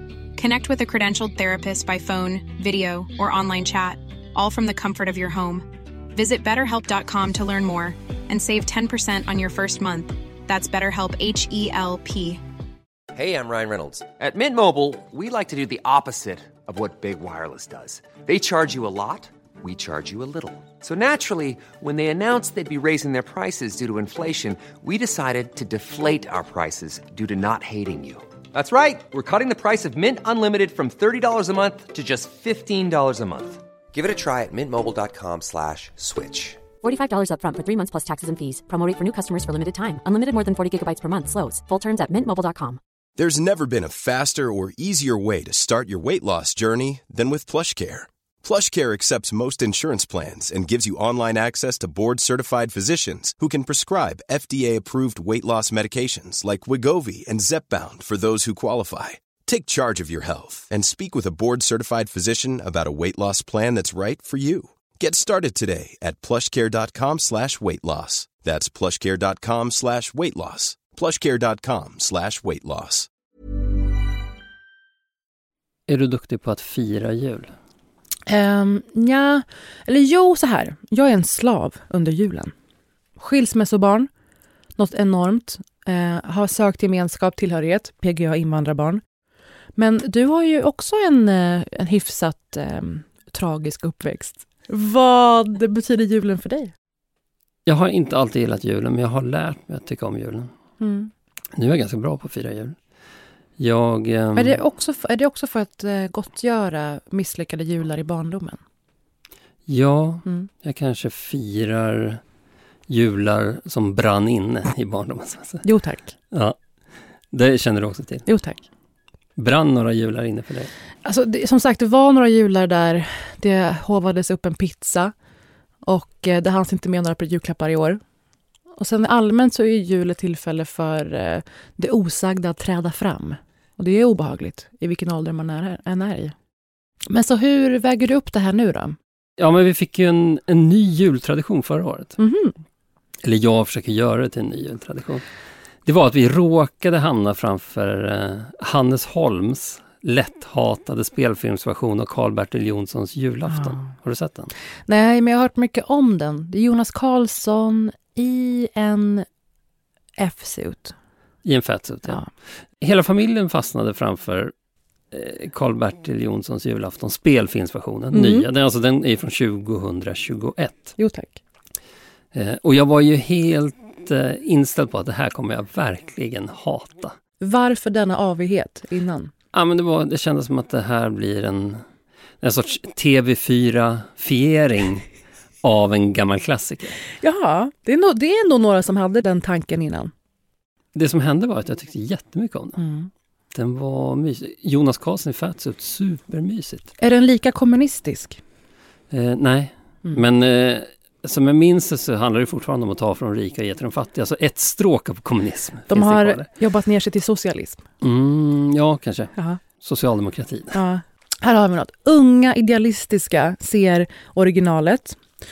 Connect with a credentialed therapist by phone, video, or online chat, all from the comfort of your home. Visit betterhelp.com to learn more and save 10% on your first month. That's BetterHelp H E L P. Hey, I'm Ryan Reynolds. At Mint Mobile, we like to do the opposite of what Big Wireless does. They charge you a lot, we charge you a little. So naturally, when they announced they'd be raising their prices due to inflation, we decided to deflate our prices due to not hating you. That's right. We're cutting the price of Mint Unlimited from $30 a month to just $15 a month. Give it a try at mintmobile.com slash switch. $45 upfront for three months plus taxes and fees. Promo rate for new customers for limited time. Unlimited more than 40 gigabytes per month. Slows. Full terms at mintmobile.com. There's never been a faster or easier way to start your weight loss journey than with PlushCare. PlushCare accepts most insurance plans and gives you online access to board-certified physicians who can prescribe FDA-approved weight loss medications like Wigovi and Zepbound for those who qualify. Take charge of your health and speak with a board-certified physician about a weight loss plan that's right for you. Get started today at plushcare.com slash weight loss. That's plushcare.com slash weight loss. plushcare.com slash weight loss. Är du duktig på att fira jul? Um, ja, eller jo, så här. Jag är en slav under julen. Skilsmässobarn, något enormt. Uh, har sökt gemenskap, tillhörighet, PGA invandrarbarn. Men du har ju också en, uh, en hyfsat um, tragisk uppväxt. Vad betyder julen för dig? Jag har inte alltid gillat julen, men jag har lärt mig att tycka om julen. Mm. Nu är jag ganska bra på att fira jul. Jag... ehm, Är, det också för, är det också för att uh, gottgöra misslyckade jular i barndomen? Ja, Mm. jag kanske firar jular som brann inne i barndomen. så att säga. Jo tack. Ja, det känner du också till. Jo tack. Brann några jular inne för dig? Alltså, det, som sagt, det var några jular där det hovades upp en pizza och eh, det hanns inte med några julklappar i år. Och sen allmänt så är jul ett tillfälle för eh, det osagda att träda fram. Och det är obehagligt i vilken ålder man är, än är i. Men så hur väger du upp det här nu då? Ja, men vi fick ju en, en ny jultradition förra året. Mhm. Eller jag försöker göra det till en ny jultradition. Det var att vi råkade hamna framför eh, Hannes Holms lätthatade spelfilmsversion av Karl-Bertil Jonssons julafton. Ja. Har du sett den? Nej, men jag har hört mycket om den. Det är Jonas Karlsson i en F-suit. I en fettsuit, ja. Ja. Hela familjen fastnade framför eh, Karl-Bertil Jonssons julafton, spelfilmsversionen, Mm. nya. Den, alltså, den är från 2021. Jo tack. Eh, och jag var ju helt eh, inställd på att det här kommer jag verkligen hata. Varför denna avighet innan? Ja, men det, var, det kändes som att det här blir en, en sorts TV4-fiering av en gammal klassiker. Jaha, det är, nog, det är ändå några som hade den tanken innan. Det som hände var att jag tyckte jättemycket om den. Mm. Den var mysig. Jonas Karlsson i Fatsuit, supermysigt. Är den lika kommunistisk? Eh, nej, Mm. men eh, som jag minns det så handlar det fortfarande om att ta från de rika och ge till de fattiga. Alltså ett stråk av kommunism. De har jobbat ner sig till socialism. Mm, ja, kanske. Jaha. Socialdemokratin. Ja. Här har vi något. Unga idealistiska ser originalet